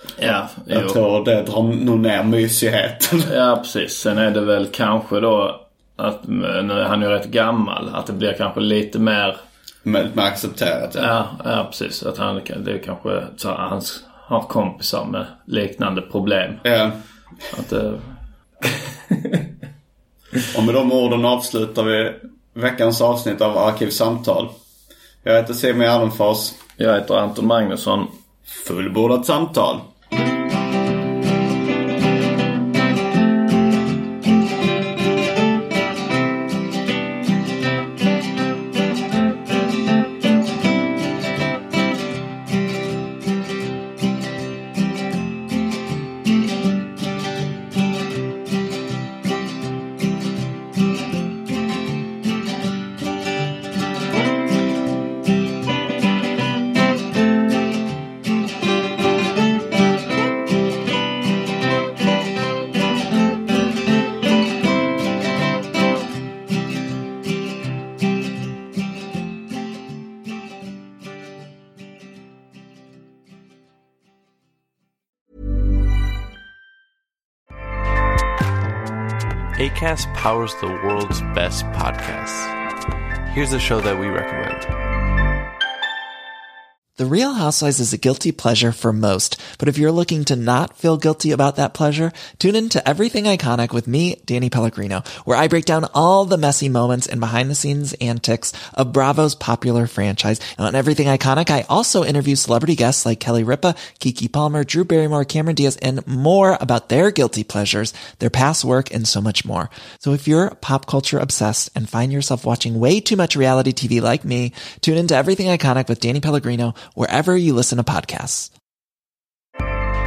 Ja, Jag jo. tror det drar nog ner mysigheten. Ja, precis. Sen är det väl kanske då att, nu är han ju rätt gammal, att det blir kanske lite mer... Mer, mer accepterat. Ja. Ja, ja precis. Att han, det är kanske så han har kompisar med liknande problem. Ja. Att det, Och med de orden avslutar vi veckans avsnitt av Arkivsamtal. Jag heter Simon Gärdenfors. jag heter Anton Magnusson. Fullbordat samtal. Powers the world's best podcasts. Here's a show that we recommend. The Real Housewives is a guilty pleasure for most, but if you're looking to not feel guilty about that pleasure, tune in to Everything Iconic with me, Danny Pellegrino, where I break down all the messy moments and behind the scenes antics of Bravo's popular franchise. And on Everything Iconic, I also interview celebrity guests like Kelly Ripa, Kiki Palmer, Drew Barrymore, Cameron Diaz, and more about their guilty pleasures, their past work, and so much more. So if you're pop culture obsessed and find yourself watching way too much reality TV like me, tune in to Everything Iconic with Danny Pellegrino wherever you listen to podcasts.